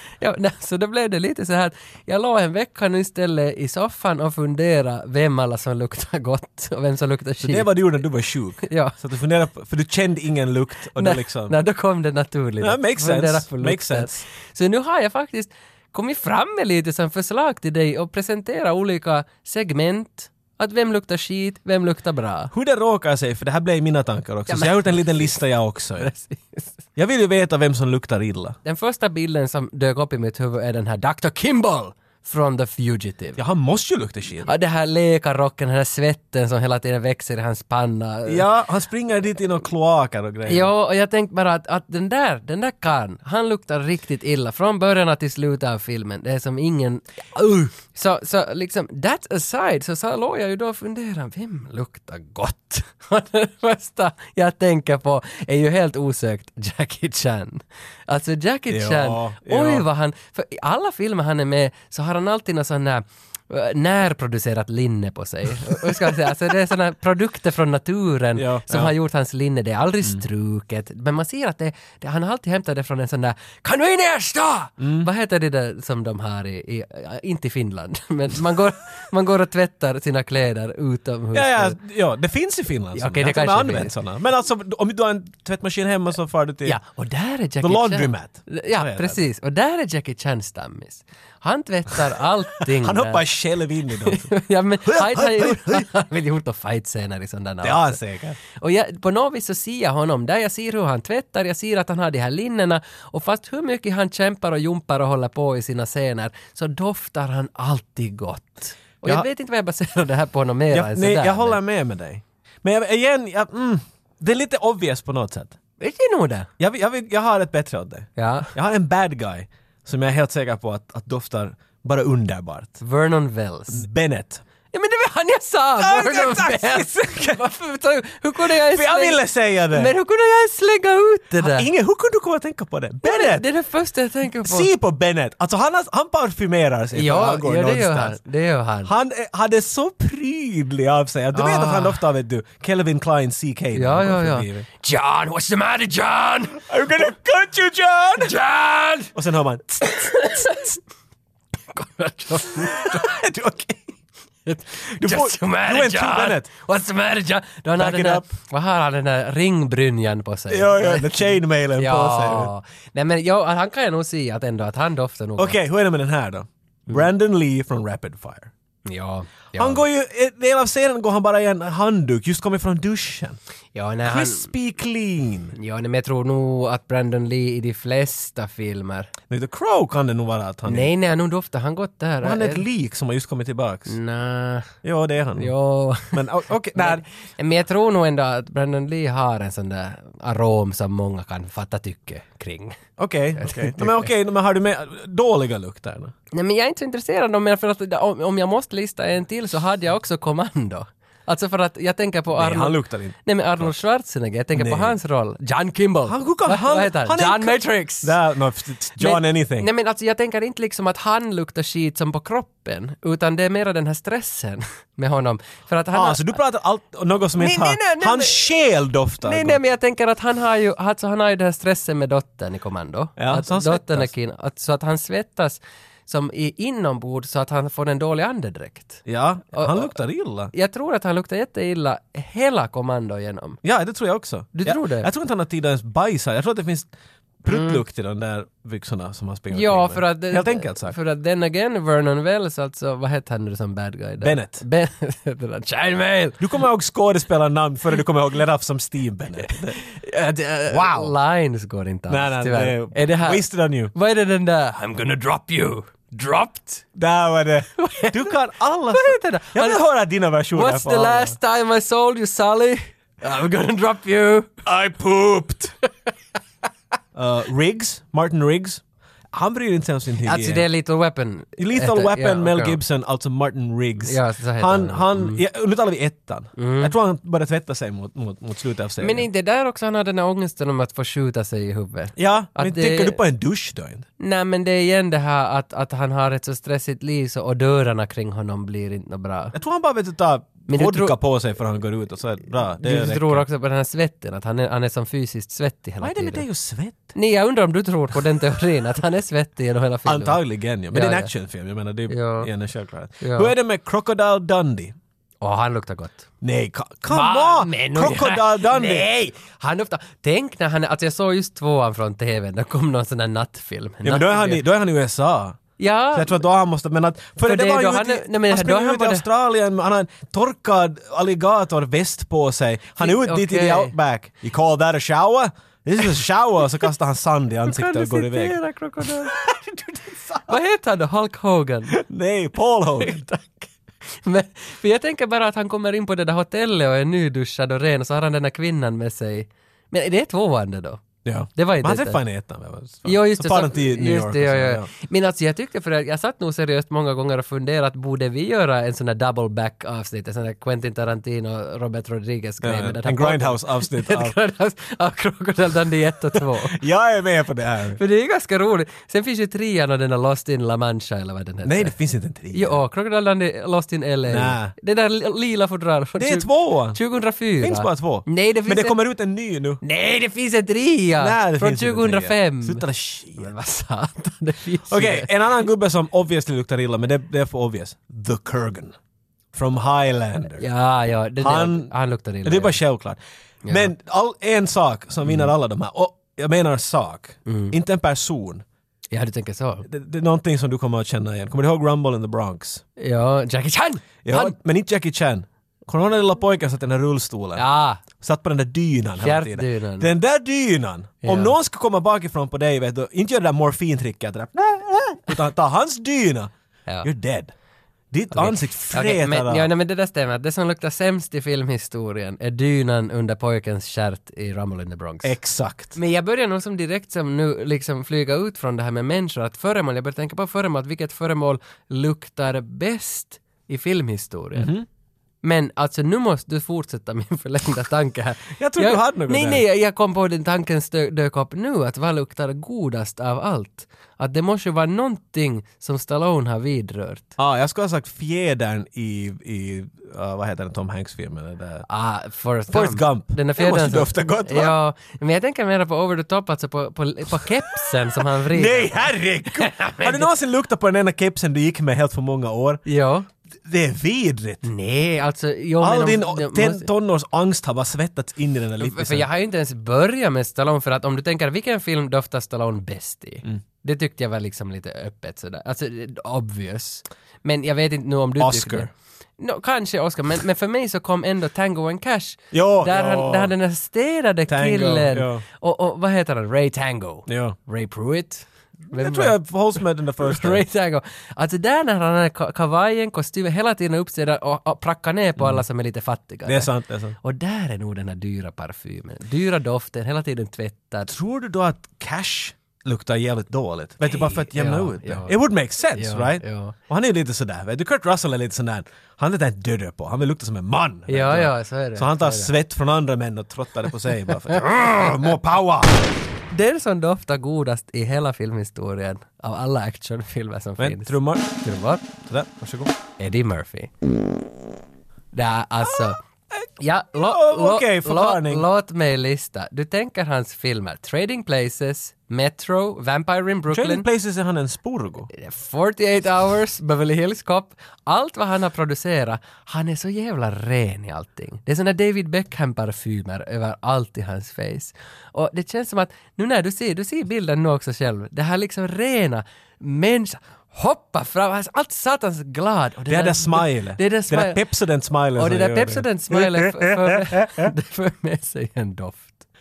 Ja, nej, så då blev det lite så här att jag la en vecka nu istället i soffan och fundera vem alla som luktar gott och vem som luktar Så skit. det var du gjorde när du var sjuk. Ja. Så att du funderade på, för du kände ingen lukt och nej, det liksom... nej, då kom det naturligt. Ja, makes sense. Fundera på Makes lukten. sense. Så nu har jag faktiskt kommit fram med lite som förslag till dig och presentera olika segment. Att vem luktar skit, vem luktar bra. Hur det råkar sig, för det här blev mina tankar också, så jag har gjort en liten lista jag också. Jag vill ju veta vem som luktar illa. Den första bilden som dök upp i mitt huvud är den här Dr. Kimball från The Fugitive. Ja, han måste ju lukta skit. Ja, det här lekarrocken, den här svetten som hela tiden växer i hans panna. Ja, han springer dit i några kloaker och grejer. Ja, och jag tänkte bara att, att den där, den där karln, han luktar riktigt illa från början till slutet av filmen. Det är som ingen... Uh. Så, så liksom, that aside, så, så låg jag ju då och funderade, vem luktar gott? Och det första jag tänker på är ju helt osökt Jackie Chan. Alltså Jackie Ja, Chan, oj ja. vad han... För i alla filmer han är med så har han alltid någon sån där eh, närproducerat linne på sig. Och- och ska jag säga, alltså det är sådana produkter från naturen Ja, som ja. har gjort hans linne, det är aldrig Mm. struket. Men man ser att det, det, han har alltid hämtat det från en sån där kanuinersta! Mm. Vad heter det där som de har i, i ja, inte i Finland, men man går, man går och tvättar sina kläder utomhus. Ja, ja, ja, det finns i Finland såna. Okej, det Jag tror de kanske använder finns. såna. Men alltså, om du har en tvättmaskin hemma så far du till... Ja, och där är Jackie laundromat. Chan. Så Ja, heter precis. Och där är Jackie Chan stammis. Han tvättar allting Han där. hoppar själv in i dem. ja, men han har gjort, han har väl gjort några fight-scener i sådana Det har han säkert. Och jag, på något vis så ser jag honom där, jag ser hur han tvättar, jag ser att han har de här linnena och fast hur mycket han kämpar och jumpar och håller på i sina scener så doftar han alltid gott. Och jag, Jag- vet inte vad jag baserar det här på något mer Jag, än nej, sådär. jag håller men med med dig. Men jag, igen, jag, mm, det är lite obvious på något sätt. Det är nog det. Jag, vill- jag, vill- jag har ett bättre åt dig. Ja. Jag har en bad guy som jag är helt säker på att, att doftar bara underbart. Vernon Wells. Bennett. Ja men det var han jag sa! Mm. Ja, Vernon exakt! Wells! Varför, tar du- hur kunde jag ens För jag slänga- ville säga det! Men hur kunde jag ens slänga ut det där? Ingen, hur kunde du komma att tänka på det? Bennett! Det är det första jag tänker på. Se på Bennett! Alltså han, har- han parfymerar sig när ja, han går ja, det gör han. någonstans. Det gör han. Han är- hade så prydlig av sig. Du vet Ah. att han ofta vet du, Kelvin Klein CK. när Ja, han går ja, ja. förbi. John, what's the matter John? I'm gonna cut you John! John! Och sen hör man... Är du okej? Du får- Just the matter, du är en John? tubbenet. What's the matter John? Då han har Back den it där, up. vad har han den där ringbrynjan på sig? Ja, ja, med chainmailen på sig. ja. Nej men ja, han kan jag nog se att ändå att han doftar nog. Okej, hur är det med den här Mm. då? Brandon Lee från Rapid Fire. Ja, ja. Han går ju, en del av scenen går han bara i en handduk, just kommit från duschen. ja, nej, han, Crispy clean. ja, nej, men jag tror nog att Brandon Lee i de flesta filmer. Nej, The Crow kan det nog vara att han är. Nej, nej, nu doftar han gott där. Han är ett lik som har just kommit tillbaks. Eh, Mm. Nej, Ja, det är han. jo. Men o- okej, Men, nej. men jag tror nog ändå att Brandon Lee har en sån där arom som många kan fatta tycke kring. Okej, okej. Nej, Men okej, men har du med dåliga lukter? då? Nej men jag är inte så intresserad om mer för att om, om jag måste lista en till så hade jag också kommando. Alltså för att jag tänker på Nej, han Arnold... luktar inte. Nej men Arnold Schwarzenegger, jag tänker på Nej. hans roll. John Kimball. Han- hur kan Va- han- Vad heter han? han är John en- Matrix! Där, no, f- it's John men, anything. Nej men alltså jag tänker inte liksom att han luktar skit som på kroppen, utan det är mera den här stressen med honom. För att han ah, har- så du pratar allt, något som Nej, inte nej, har... nej, nej, Hans nej. själ doftar Nej, gott. nej, men jag tänker att han har ju, alltså han har ju den här stressen med dottern i kommando. Ja, att så han dottern är svettas. kin, att, så att han svettas som i inombords så att han får en dålig andedräkt. Ja, han och- luktar illa. Jag tror att han luktar jätteilla hela kommando igenom. Ja, det tror jag också. Du jag, tror det? Jag tror inte han har tid att ens bajsa. Jag tror att det finns pruttlukt i de där byxorna som han springer Mm. Ja, omkring med. för att... Helt enkelt sagt. För att den again, Vernon Wells, alltså, vad hette han nu som bad guy? där? Bennett. Ben, heter han. Childmail! Du kommer ihåg skådespelarnamn före du kommer ihåg Leraf som Steve Bennett. Wow! Lines går inte alls, nej, nej, tyvärr. det är det här... Wasted on you. Vad är det den där? I'm gonna drop you! Dropped? Där var det. Du kan alla... Vad heter det? Jag vill Han- höra dina versioner What's på the alla. last time I sold you, Sally? I'm gonna drop you. I pooped! uh, Riggs, Martin Riggs. Han bryr inte sig om sin hygien. Alltså det är Little Weapon. Lethal Heter- Weapon, ja, Mel okej. Gibson, alltså Martin Riggs. Ja, så heter Mm. han, han. han, ja, nu talar vi ettan. Jag tror han började tvätta sig mot, mot, mot slutet av serien. Men inte där också han hade den här ångesten om att få skjuta sig i huvudet. ja, Att men det- tänker du på en dusch då inte? Nej men det är igen det här att, att han har ett så stressigt liv så, och dörrarna kring honom blir inte nå bra. Jag tror han bara vet att ta Men du vodka tror- på sig för han går ut och så är det bra. Det Du räcker. tror också på den här svetten, att han är, han är som fysiskt svettig hela Vad är det tiden. med dig och svett? Nej jag undrar om du tror på den teorin att han är svettig genom hela filmen. Antagligen ja, men det Ja, är en ja. actionfilm, jag menar det är Ja. ja. en självklarhet. Ja. Hur är det med Crocodile Dundee? Åh, han luktar gott. Nej, co- come Va? on! Men, Crocodile Dundee! Nej! Han ofta, tänk när han, alltså jag såg just tvåan från tvn, då kom någon sån där nattfilm. Ja, men då är, han i, då är han i USA. Ja, Så jag tror att då han måste, men att... För, det, det är var då ju han ute är- i- nej, men då han springer han ut i var det- Australien, han har en torkad alligatorväst på sig. Han är ute dit i the Okej. outback. You call that a shower? This is a shower! Och så kastar han sand i ansiktet och går iväg. krokodil. Vad heter han då? Hulk Hogan? Nej, Paul Hogan. Tack. Men, för jag tänker bara att han kommer in på det där hotellet och är nyduschad och ren och så har han den där kvinnan med sig. Men det är tvåan det då? Ja. Det var inte Man det. träffade henne i ettan. väl? Jo, just så det. far de till New just York. det, och ja, så, ja. Men alltså jag tyckte för att jag satt nog seriöst många gånger och funderat, borde vi göra en sån där double back avsnitt, en sån där Quentin Tarantino, Robert Rodriguez Ja, grej med den här en podden. Grindhouse-avsnitt av, Ett Grindhouse av Crocodile Dundee 1 och 2. jag är med på det här. För det är ganska roligt. Sen finns ju trean och den där Lost in La Mancha eller vad den heter. Nej, det finns inte en trea. Jo, Crocodile Dundee, Lost in LA. Nä. Det där li- lila fodralet från Det är tju- tvåan. 2004. Det finns bara två. Nej, det finns Men det en- kommer ut en ny nu. Nej, det finns en trea! Nej, det från finns inte en trea. 2005. Sluta det shit. Men vad satan, det finns ju Okej, det. en annan gubbe som obviously luktar illa, men det, det är för obvious. The Kurgan. From Highlander. Ja, ja. Det, han, Han- han luktar illa. Det är ja. bara självklart. Men all, en sak som vinner alla de här, och jag menar sak, inte en person. ja, du tänker så. Det, det är någonting som du kommer att känna igen. Kommer du ihåg Rumble in the Bronx? Ja, Jackie Chan! Ja, Han, men inte Jackie Chan. Kommer du ihåg den lilla pojken satt i den här rullstolen? ja, Satt på den där dynan hela Fjärrdynan. tiden. Den där dynan! Ja. Om någon skulle komma bakifrån på dig, vet du, inte göra det där morfintricket, det där, utan ta hans dyna, Ja. you're dead. Ditt ansikte frätar Okej, men, av. ja, nej, men det där stämmer. Det som luktar sämst i filmhistorien är dynan under pojkens stjärt i Rumble in the Bronx. Exakt. Men jag börjar nog som direkt som nu liksom flyga ut från det här med människor, att föremål, jag börjar tänka på föremål, att vilket föremål luktar bäst i filmhistorien? Mhm. Men alltså nu måste du fortsätta min förlängda tanke här. Jag trodde du hade något Nej, där. nej, jag- jag kom på den tanken stö- dök upp nu, att vad luktar godast av allt? Att det måste ju vara någonting som Stallone har vidrört. Ah, jag skulle ha sagt fjädern i, i ah, vad heter den, Tom Hanks-filmen? den där. Ah, Forrest, Forrest Gump. Den där Det måste fjädern som- dofta gott, va? Ja, men jag tänker mer på over the top, alltså på, på, på kepsen som han vrider. Nej, herregud! Har du någonsin luktat på den ena kepsen du gick med helt för många år? Ja. Det är vidrigt! Nej, alltså... Jo, men All om- din det ten, måste- tonårsangst har bara svettats in i den där För lippisen. jag har ju inte ens börjat med Stallone, för att om du tänker vilken film doftar Stallone bäst i? Mm. Det tyckte jag var liksom lite öppet sådär, alltså obvious. Men jag vet inte nu om du Oscar. tyckte... No, kanske Oscar, men, men för mig så kom ändå Tango and Cash. Ja, där, ja. Han, där han den här städade Tango, killen. ja. Och, och vad heter han? Ray Tango? Ja. Ray Pruitt? Vem Jag var- tror jag hålls med den där första. Ray Tango. Alltså där när han har ka- kavajen, kostymen, hela tiden uppstädad och, och prackar ner på alla som är lite fattiga. Mm. Det är sant, det är sant. Och där är nog den här dyra parfymen. Dyra doften, hela tiden tvättad. Tror du då att cash luktar jävligt dåligt? Vet du, bara för att jämna ja, ut det. ja. It would make sense, Ja, right? ja. Och han är ju lite sådär, vet du, Kurt Russell är lite sådär, han är lite en dödö på, han vill lukta som en man. vet Ja, du. ja, så är det. Så han tar Så är det. svett från andra män och trottar det på sig bara för att "Arr, more power! Den som doftar godast i hela filmhistorien av alla actionfilmer som Men finns. trummor, Trummor. sådär, varsågod. Eddie Murphy. Nej, alltså. Ja, ja, lo, lo, Ah, oh, okej, förklaring. lo, låt mig lista. Du tänker hans filmer Trading Places, Metro, Vampire in Brooklyn, Trading Places är han en spurgo. 48 hours, Beverly Hills Cop, allt vad han har producerat, han är så jävla ren i allting. Det är såna David Beckham-parfymer överallt i hans face. Och det känns som att, nu när du ser, du ser bilden nu också själv, det här liksom rena, människa hoppar fram, alltså allt satans glad. Och Det är det smilet. Det är det Det är smilet. Pepsodent-smilet. Och det som där gör Pepsodent-smilet för, för, det för med sig en doft.